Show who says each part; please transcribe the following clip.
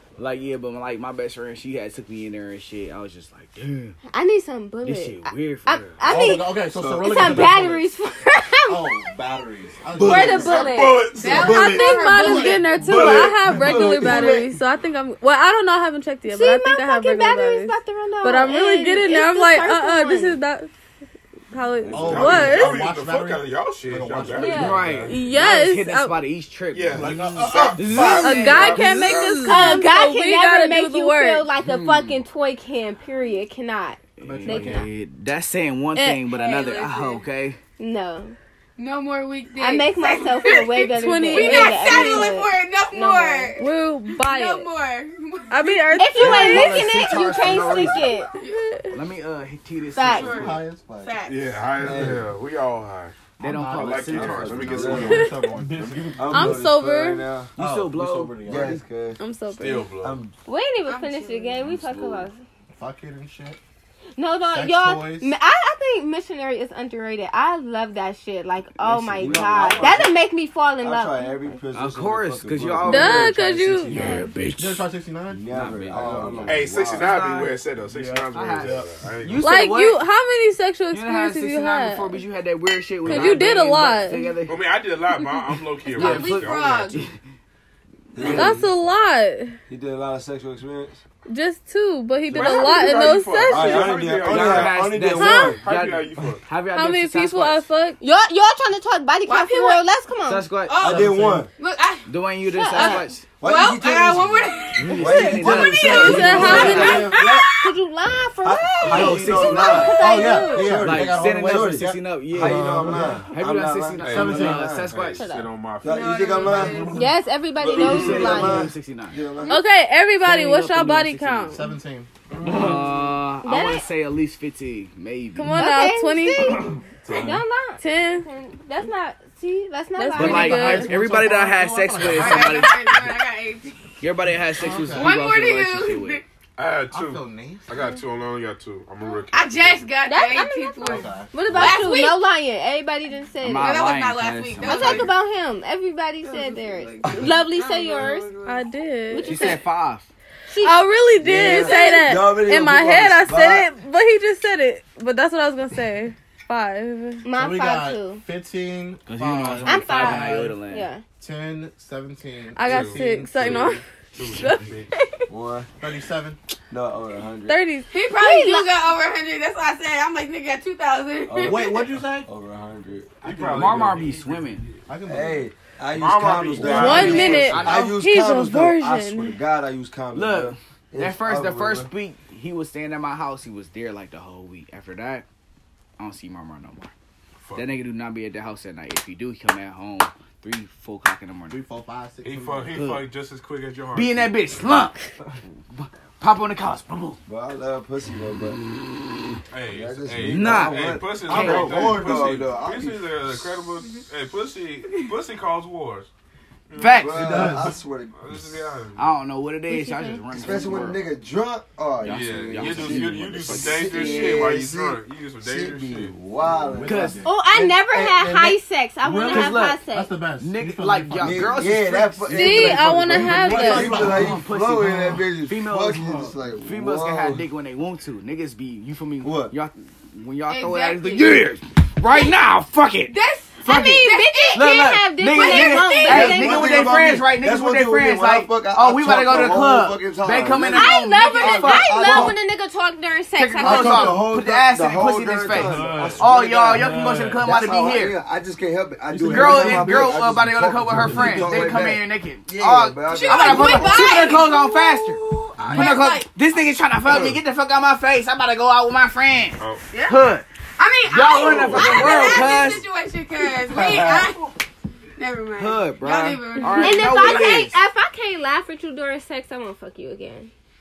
Speaker 1: Like yeah, but like my best friend, she had took me in there and shit. I was just like, damn,
Speaker 2: I need some bullets.
Speaker 1: this shit weird for
Speaker 2: I,
Speaker 1: real.
Speaker 2: I need
Speaker 3: Oh, okay, so
Speaker 4: So-
Speaker 3: Cirillic
Speaker 2: some
Speaker 3: is the best bullet.
Speaker 2: batteries for
Speaker 3: Oh, batteries. I
Speaker 4: Bullet.
Speaker 2: for the bullets.
Speaker 5: Bullets.
Speaker 6: I think mine is getting there too. but I have regular
Speaker 4: Bullet.
Speaker 6: batteries, so I think I'm. Well, I don't know. I haven't checked yet,
Speaker 2: See,
Speaker 6: but I
Speaker 2: my
Speaker 6: think I have
Speaker 2: fucking
Speaker 6: regular
Speaker 2: battery's
Speaker 6: batteries.
Speaker 2: about to run out.
Speaker 6: But I'm really
Speaker 2: and
Speaker 6: getting
Speaker 2: it's
Speaker 6: there. I'm
Speaker 2: the
Speaker 6: like, uh,
Speaker 7: uh-uh.
Speaker 2: circle
Speaker 6: uh this
Speaker 2: one.
Speaker 6: is not how it
Speaker 3: Oh,
Speaker 5: I
Speaker 3: What?
Speaker 6: was.
Speaker 5: mean, the fuck out of y'all shit.
Speaker 3: Like a
Speaker 5: Y'all
Speaker 3: watch
Speaker 5: better.
Speaker 6: Yeah.
Speaker 1: Right.
Speaker 6: Yes,
Speaker 1: Y'all just Hit that
Speaker 6: I-
Speaker 1: spot of each trip.
Speaker 5: Yeah, like,
Speaker 1: Like,
Speaker 5: uh, uh, uh,
Speaker 6: A guy can't make us come.
Speaker 2: A guy
Speaker 6: so
Speaker 2: can
Speaker 6: we gotta do
Speaker 2: um, never make
Speaker 6: the
Speaker 2: you
Speaker 6: work.
Speaker 2: feel like
Speaker 4: Hmm.
Speaker 2: a fucking toy can. Period. Cannot.
Speaker 1: yeah, that's saying one
Speaker 6: Eh,
Speaker 1: thing but
Speaker 7: hey,
Speaker 1: another.
Speaker 7: listen.
Speaker 1: Ah, okay.
Speaker 2: No.
Speaker 7: No more weekdays.
Speaker 2: I make myself feel way better.
Speaker 7: Twenty.
Speaker 2: than
Speaker 7: We
Speaker 2: any
Speaker 7: not settling
Speaker 2: other.
Speaker 7: for it. No,
Speaker 2: No
Speaker 7: more.
Speaker 6: We'll buy
Speaker 7: no
Speaker 6: it.
Speaker 7: more.
Speaker 6: I mean, Earth.
Speaker 2: If you ain't
Speaker 3: Well,
Speaker 2: licking
Speaker 3: it's
Speaker 2: it, you
Speaker 3: guitar
Speaker 2: can't
Speaker 3: songs.
Speaker 2: lick it.
Speaker 1: Let me uh hit T this.
Speaker 2: Facts.
Speaker 1: real quick.
Speaker 7: Facts.
Speaker 5: Yeah, high as hell. We all high.
Speaker 1: They don't call it
Speaker 5: like you,
Speaker 1: guitar.
Speaker 5: Taurus. Let me get some.
Speaker 1: You
Speaker 6: I'm sober.
Speaker 1: still blow.
Speaker 4: Yes, cuz.
Speaker 6: I'm sober.
Speaker 5: Still blow.
Speaker 2: We ain't even
Speaker 7: I'm
Speaker 2: finished the
Speaker 7: chewing.
Speaker 2: game. We talking about
Speaker 3: Fuck it and shit.
Speaker 2: no,
Speaker 6: Uh,
Speaker 2: no,
Speaker 3: Sex
Speaker 2: y'all.
Speaker 3: toys.
Speaker 2: I, I think missionary is underrated. I love that shit. Like, oh
Speaker 4: Listen,
Speaker 2: my
Speaker 4: you know,
Speaker 2: god,
Speaker 4: I-
Speaker 2: that'll make me fall in
Speaker 4: I
Speaker 2: love.
Speaker 4: try every position.
Speaker 1: Of course,
Speaker 4: in the
Speaker 1: because you
Speaker 4: fucking
Speaker 1: all
Speaker 4: book.
Speaker 6: Duh, 'cause you-
Speaker 3: You ever
Speaker 1: bitch.
Speaker 3: try 69?
Speaker 4: Never.
Speaker 1: Nah,
Speaker 4: Oh,
Speaker 5: Hey,
Speaker 4: I'm like,
Speaker 5: Hey,
Speaker 4: wow.
Speaker 5: 69 be where it said though. 69 be
Speaker 1: I
Speaker 5: where it
Speaker 1: had-
Speaker 5: said. though. I ain't
Speaker 1: You
Speaker 5: gonna-
Speaker 1: said
Speaker 6: Like
Speaker 1: what?
Speaker 6: you, how many sexual
Speaker 1: You done had
Speaker 6: experiences you
Speaker 1: 69
Speaker 6: had?
Speaker 1: before, but you had that weird shit with
Speaker 6: 'Cause you
Speaker 1: Andre
Speaker 6: did a
Speaker 1: and Buck
Speaker 6: lot.
Speaker 1: Together.
Speaker 5: I mean, I did a lot, but I'm low key.
Speaker 1: Yeah, flip-
Speaker 7: leapfrog.
Speaker 6: That's a lot.
Speaker 4: You did a lot of sexual experience.
Speaker 6: Just two, but he did
Speaker 5: Right.
Speaker 6: a lot in
Speaker 5: Right.
Speaker 6: those
Speaker 5: Right.
Speaker 4: All right,
Speaker 6: sessions.
Speaker 4: I only did, I only
Speaker 5: Y'all
Speaker 4: did-
Speaker 1: guys-
Speaker 4: I only did
Speaker 1: that's-
Speaker 4: one.
Speaker 1: Huh?
Speaker 5: How do you know you fuck?
Speaker 1: Have y'all
Speaker 6: How
Speaker 1: done
Speaker 6: many
Speaker 1: some
Speaker 6: people I
Speaker 1: Sasquatch?
Speaker 6: fucked?
Speaker 2: Y'all, y'all trying to talk body
Speaker 7: Why
Speaker 2: count for
Speaker 7: people-
Speaker 2: real? Let's come on.
Speaker 1: Sasquatch.
Speaker 7: Oh.
Speaker 4: I did one.
Speaker 7: Look, I,
Speaker 1: Dwayne, you did
Speaker 2: Shut up.
Speaker 1: Sasquatch.
Speaker 4: Why
Speaker 7: well, I
Speaker 4: did you tell
Speaker 7: got
Speaker 4: me
Speaker 7: one more.
Speaker 4: this? Why did you tell me this?
Speaker 6: You said how many?
Speaker 2: Could you lie for real?
Speaker 4: How- how
Speaker 1: Oh,
Speaker 4: you know I'm
Speaker 1: 69.
Speaker 4: not?
Speaker 2: Because I
Speaker 3: Oh, yeah.
Speaker 2: do.
Speaker 3: yeah.
Speaker 1: Like
Speaker 3: They got
Speaker 1: standing
Speaker 3: all
Speaker 1: up
Speaker 3: the
Speaker 1: for
Speaker 3: way.
Speaker 1: 16 up. Yeah.
Speaker 4: How you know I'm not?
Speaker 1: Have you
Speaker 4: I'm
Speaker 1: done
Speaker 4: not
Speaker 1: 69?
Speaker 4: lying.
Speaker 5: Hey,
Speaker 1: Seventeen,
Speaker 5: man.
Speaker 1: uh, Sasquatch.
Speaker 5: Hey, sit on my
Speaker 4: Y'all-
Speaker 5: face.
Speaker 4: You think I'm lying?
Speaker 2: Yes, everybody
Speaker 4: Look,
Speaker 2: knows
Speaker 4: you
Speaker 2: you
Speaker 4: said
Speaker 2: lying.
Speaker 4: mine.
Speaker 1: I'm 69.
Speaker 4: You think I'm lying?
Speaker 6: Okay, everybody,
Speaker 1: Clean
Speaker 6: what's
Speaker 1: up
Speaker 6: your
Speaker 1: and do
Speaker 6: body
Speaker 1: 16.
Speaker 6: count?
Speaker 3: 17.
Speaker 1: Uh, I
Speaker 2: That-
Speaker 1: want to say at least 15, maybe.
Speaker 6: Come on
Speaker 2: Okay,
Speaker 6: now, 20,
Speaker 2: see? Y'all lying.
Speaker 6: 10.
Speaker 2: That's not. See, that's not.
Speaker 6: That's
Speaker 2: lying.
Speaker 1: But
Speaker 6: Pretty
Speaker 1: like
Speaker 6: good.
Speaker 1: everybody that I had sex with, is
Speaker 7: I got
Speaker 1: somebody,
Speaker 7: 31, I got 18.
Speaker 1: everybody that had sex with,
Speaker 7: One more to
Speaker 1: relationship
Speaker 7: you.
Speaker 1: with.
Speaker 5: I had
Speaker 3: I feel
Speaker 5: two.
Speaker 3: nice.
Speaker 5: I got two. I only got two. I'm a rookie.
Speaker 7: I just got
Speaker 2: That's- I
Speaker 7: the
Speaker 2: mean,
Speaker 7: 18th one.
Speaker 3: Okay.
Speaker 2: What about
Speaker 7: Last
Speaker 2: you?
Speaker 7: week-
Speaker 2: No lying. Everybody didn't say
Speaker 1: I'm
Speaker 2: that.
Speaker 1: not
Speaker 7: that was
Speaker 1: lying.
Speaker 7: not last week.
Speaker 1: cuz
Speaker 7: That
Speaker 2: I'll
Speaker 7: was
Speaker 1: I'm-
Speaker 2: talk
Speaker 7: like-
Speaker 2: about him. Everybody said theirs.
Speaker 7: Like-
Speaker 2: Lovely,
Speaker 7: I don't
Speaker 2: say
Speaker 7: know.
Speaker 2: yours.
Speaker 6: I did.
Speaker 2: What
Speaker 1: You
Speaker 2: you
Speaker 1: said
Speaker 2: say?
Speaker 1: five.
Speaker 2: She,
Speaker 6: I really did
Speaker 4: Yeah.
Speaker 6: say
Speaker 4: Y'all
Speaker 6: that.
Speaker 4: really
Speaker 6: In
Speaker 4: gonna
Speaker 6: my
Speaker 4: put me on
Speaker 6: head,
Speaker 4: the
Speaker 6: I said
Speaker 4: spot?
Speaker 6: it, but he just said it. But that's what I was gonna say. Five.
Speaker 3: So
Speaker 2: my
Speaker 3: we
Speaker 2: five
Speaker 3: got
Speaker 2: too.
Speaker 3: 15,
Speaker 1: Cause you know
Speaker 3: five,
Speaker 2: I'm
Speaker 1: five and
Speaker 2: five.
Speaker 1: I go to land.
Speaker 2: Yeah.
Speaker 3: 10, 17.
Speaker 6: I got
Speaker 3: 18,
Speaker 6: six. Like no,
Speaker 5: Two, bitch.
Speaker 4: One.
Speaker 3: 37.
Speaker 4: No, over 100.
Speaker 6: thirty.
Speaker 7: He probably
Speaker 2: He
Speaker 7: do
Speaker 2: li-
Speaker 7: got over 100. That's why I said I'm like nigga got 2,000.
Speaker 4: Oh,
Speaker 3: Wait, what'd you say?
Speaker 4: Over 100.
Speaker 5: You probably
Speaker 1: Marmar
Speaker 5: do.
Speaker 1: be swimming.
Speaker 3: I can believe
Speaker 4: Hey, I use
Speaker 5: Mama
Speaker 4: condoms,
Speaker 5: be
Speaker 4: though.
Speaker 5: wild.
Speaker 6: One
Speaker 4: I use-
Speaker 6: minute. Oh,
Speaker 4: I use
Speaker 6: He's a
Speaker 4: condoms, though. I
Speaker 6: virgin.
Speaker 4: swear to God, I use condoms.
Speaker 1: Look,
Speaker 4: bruh.
Speaker 1: That
Speaker 4: It's
Speaker 1: first, the
Speaker 4: over
Speaker 1: first
Speaker 4: with.
Speaker 1: week he was staying at my house, he was there like the whole week. After that, I don't see Marmar no more.
Speaker 5: Fuck.
Speaker 1: That nigga do not be at the house at night. If he do, he come at home three, four o'clock in the morning.
Speaker 3: Three, four, five, six.
Speaker 5: He
Speaker 3: seven,
Speaker 5: fuck.
Speaker 3: eight.
Speaker 5: He fuck just as quick as your heart.
Speaker 1: Be in that bitch slump. Pop on the couch. Boom, boom.
Speaker 4: But I love pussy, though, but
Speaker 5: Hey,
Speaker 4: I just-
Speaker 5: hey,
Speaker 1: Nah.
Speaker 5: Hey, pussy is
Speaker 4: I'm
Speaker 5: a
Speaker 4: a
Speaker 5: great thing.
Speaker 4: war
Speaker 5: Pussy,
Speaker 4: dog, though. I
Speaker 5: pussy
Speaker 4: be-
Speaker 5: is an incredible. Hey, pussy, pussy calls wars.
Speaker 1: Facts.
Speaker 4: bruh,
Speaker 3: does.
Speaker 4: I swear to God.
Speaker 5: Let's just be honest.
Speaker 1: I don't know what it is. Y'all just running.
Speaker 4: Especially when a nigga drunk. Oh,
Speaker 5: Yeah,
Speaker 1: Y'all
Speaker 4: yeah.
Speaker 1: see-
Speaker 5: you
Speaker 1: y'all
Speaker 5: do
Speaker 1: see
Speaker 5: you,
Speaker 1: me
Speaker 5: you
Speaker 1: with
Speaker 5: do
Speaker 1: this
Speaker 5: some
Speaker 4: fucking-
Speaker 5: dangerous shit while you
Speaker 4: Yeah,
Speaker 5: drunk. You do some
Speaker 4: She
Speaker 5: dangerous
Speaker 4: be
Speaker 5: shit.
Speaker 4: wild.
Speaker 1: Because
Speaker 2: Oh, I
Speaker 3: And-
Speaker 2: never
Speaker 3: and-
Speaker 2: had
Speaker 3: and
Speaker 2: high
Speaker 3: that-
Speaker 2: sex. I want
Speaker 1: Really?
Speaker 2: to have
Speaker 1: Look,
Speaker 2: high
Speaker 3: That's
Speaker 2: sex.
Speaker 3: the best. You
Speaker 1: Nigga,
Speaker 3: feel
Speaker 1: like
Speaker 3: good.
Speaker 1: y'all girls
Speaker 4: yeah,
Speaker 1: is
Speaker 4: that
Speaker 1: freaks.
Speaker 4: fu-
Speaker 6: See, I want to
Speaker 1: fucking
Speaker 6: have
Speaker 1: what?
Speaker 4: You
Speaker 6: that.
Speaker 4: feel like you
Speaker 1: Pussy,
Speaker 4: floating
Speaker 1: huh?
Speaker 4: that bitch is
Speaker 1: Females,
Speaker 4: fucking
Speaker 1: huh?
Speaker 4: just like,
Speaker 1: Females can
Speaker 4: whoa.
Speaker 1: have dick when they want to. Niggas be you feel me?
Speaker 4: What?
Speaker 1: Y'all when y'all throw it out, it's like
Speaker 7: Exactly.
Speaker 1: yeah, right now, fuck it.
Speaker 7: That's
Speaker 1: Fuck
Speaker 2: I mean,
Speaker 1: it.
Speaker 2: bitches
Speaker 1: Look,
Speaker 2: can't
Speaker 1: look,
Speaker 2: have dick
Speaker 1: nigga,
Speaker 2: when they
Speaker 1: nigga,
Speaker 2: want.
Speaker 1: hey,
Speaker 2: but they
Speaker 1: nigga,
Speaker 2: don't.
Speaker 1: with their
Speaker 4: One thing
Speaker 1: friends,
Speaker 4: about
Speaker 1: right?
Speaker 4: me,
Speaker 1: Niggas
Speaker 4: that's
Speaker 1: with
Speaker 4: one
Speaker 1: their
Speaker 4: thing with me,
Speaker 1: friends,
Speaker 4: when I
Speaker 1: like,
Speaker 4: fuck, I-
Speaker 1: oh,
Speaker 4: I
Speaker 1: we about to go to the
Speaker 4: talk the whole
Speaker 1: club.
Speaker 4: fucking time,
Speaker 1: They coming in
Speaker 4: nigga.
Speaker 2: I
Speaker 1: home.
Speaker 2: love
Speaker 1: nigga,
Speaker 2: when a,
Speaker 1: fuck.
Speaker 2: I love
Speaker 1: Fuck.
Speaker 2: when a nigga talk during
Speaker 1: Take
Speaker 2: sex. I
Speaker 1: your
Speaker 2: can
Speaker 1: clothes
Speaker 4: I talk
Speaker 2: talk.
Speaker 4: the whole
Speaker 1: off. Put the
Speaker 4: time,
Speaker 1: ass
Speaker 4: the
Speaker 1: in the
Speaker 4: whole
Speaker 1: pussy in his
Speaker 4: damn
Speaker 1: face.
Speaker 4: time. I swear
Speaker 1: Oh, y'all,
Speaker 4: to God.
Speaker 1: y'all can go to the club
Speaker 4: That's
Speaker 1: about to be
Speaker 4: how I
Speaker 1: here.
Speaker 4: am. I just can't help it. I do
Speaker 3: said
Speaker 1: Girl,
Speaker 4: everything
Speaker 1: and
Speaker 4: my
Speaker 1: girl
Speaker 4: bitch, I
Speaker 1: uh,
Speaker 4: just
Speaker 1: about to go to the club
Speaker 4: fuck
Speaker 1: with her
Speaker 4: her.
Speaker 1: friends.
Speaker 4: Talk
Speaker 1: They
Speaker 4: right
Speaker 1: come
Speaker 4: back.
Speaker 1: in here naked.
Speaker 4: Yeah,
Speaker 1: oh,
Speaker 4: but I-
Speaker 1: she about to put
Speaker 7: like,
Speaker 1: my- she
Speaker 7: quick,
Speaker 1: put her
Speaker 7: bye.
Speaker 1: clothes on faster. Put
Speaker 7: Quick,
Speaker 1: her clothes-
Speaker 7: like-
Speaker 1: This nigga's trying to fuck me. Get the fuck out my face. I'm about to go out with my friends.
Speaker 5: Oh.
Speaker 1: Hood.
Speaker 7: I mean,
Speaker 1: Y'all
Speaker 7: I,
Speaker 1: running up
Speaker 7: I
Speaker 1: in the world,
Speaker 7: had
Speaker 1: cuz.
Speaker 7: this situation, cuz. Wait, I. Never mind.
Speaker 1: Hood, bro.
Speaker 7: Y'all even-
Speaker 1: All
Speaker 2: And
Speaker 1: right,
Speaker 2: if
Speaker 1: know
Speaker 2: I
Speaker 1: what it
Speaker 2: can't,
Speaker 1: is.
Speaker 2: if I can't laugh at you during sex, I won't fuck you again.